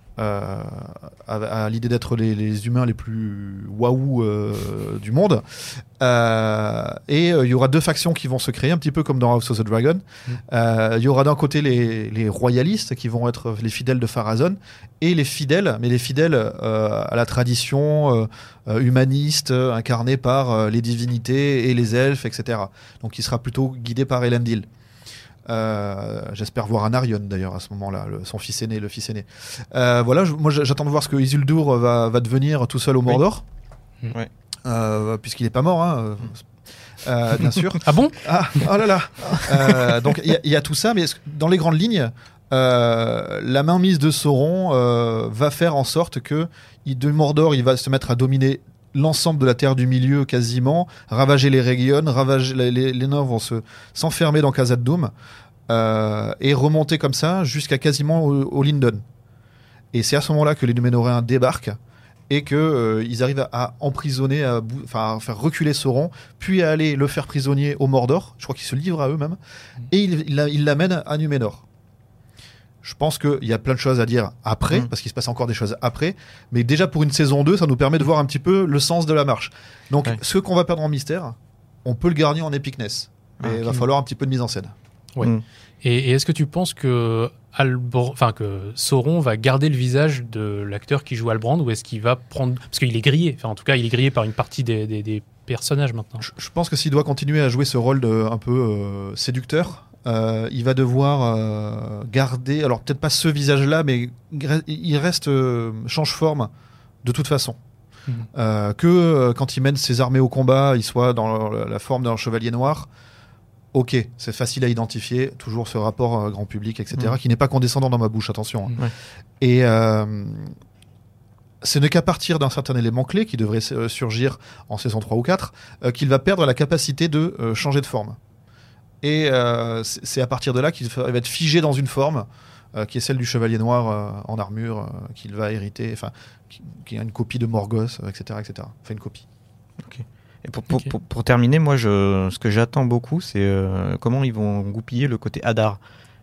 à, à l'idée d'être les, les humains les plus waouh euh, du monde. Euh, et euh, il y aura deux factions qui vont se créer, un petit peu comme dans House of the Dragon. Mm. Euh, Il y aura d'un côté les, les royalistes qui vont être les fidèles de Pharazôn et les fidèles, mais les fidèles euh, à la tradition euh, euh, humaniste euh, incarnée par euh, les divinités et les elfes, etc. Donc il sera plutôt guidé par Elendil. Euh, J'espère voir un Arion d'ailleurs à ce moment-là, son fils aîné, le fils aîné. Euh, voilà, je- moi j'attends de voir ce que Isildur va, va devenir tout seul au Mordor. Mm. Euh, Puisqu'il n'est pas mort, hein, euh, euh, bien sûr. Ah bon? Ah, oh là là Euh, Donc il y, a- il y a tout ça, mais dans les grandes lignes, euh, la mainmise de Sauron euh, va faire en sorte que il, de Mordor, il va se mettre à dominer l'ensemble de la Terre du Milieu quasiment, ravager les régions, ravager les, les, nains vont se s'enfermer dans Khazad Dûm euh, et remonter comme ça jusqu'à quasiment au, Lindon. Et c'est à ce moment-là que les Numénoréens débarquent et que euh, ils arrivent à, emprisonner, à, à faire reculer Sauron, puis à aller le faire prisonnier au Mordor. Je crois qu'ils se livrent à eux-mêmes et ils l'amènent à Numénor. Je pense qu'il y a plein de choses à dire après, Mm. parce qu'il se passe encore des choses après. Mais déjà pour une saison 2, ça nous permet de voir un petit peu le sens de la marche. Donc Ouais. ce qu'on va perdre en mystère, on peut le garder en epicness. Mais Ah, il ok. va falloir un petit peu de mise en scène. Ouais. Mm. Et, et est-ce que tu penses que Albor... enfin que Sauron va garder le visage de l'acteur qui joue Albrand ou est-ce qu'il va prendre parce qu'il est grillé, enfin en tout cas il est grillé par une partie des, des- des personnages maintenant. Je, je pense que s'il doit continuer à jouer ce rôle de un peu euh, séducteur, euh, il va devoir euh, garder, alors peut-être pas ce visage-là, mais il reste euh, change-forme de toute façon. Euh, que euh, quand il mène ses armées au combat, il soit dans la, la forme d'un chevalier noir. Ok, c'est facile à identifier, toujours ce rapport euh, grand public, etc., Mhm. qui n'est pas condescendant dans ma bouche, attention. hein. Ouais. Et euh, ce n'est qu'à partir d'un certain élément clé qui devrait euh, surgir en saison 3 ou 4 euh, qu'il va perdre la capacité de euh, changer de forme. Et euh, c'est à partir de là qu'il va être figé dans une forme euh, qui est celle du chevalier noir euh, en armure euh, qu'il va hériter, enfin qui, qui a une copie de Morgoth, etc., etc. Enfin une copie. Et pour, pour, Ok. pour, pour terminer, moi, je, ce que j'attends beaucoup, c'est euh, comment ils vont goupiller le côté Hadar,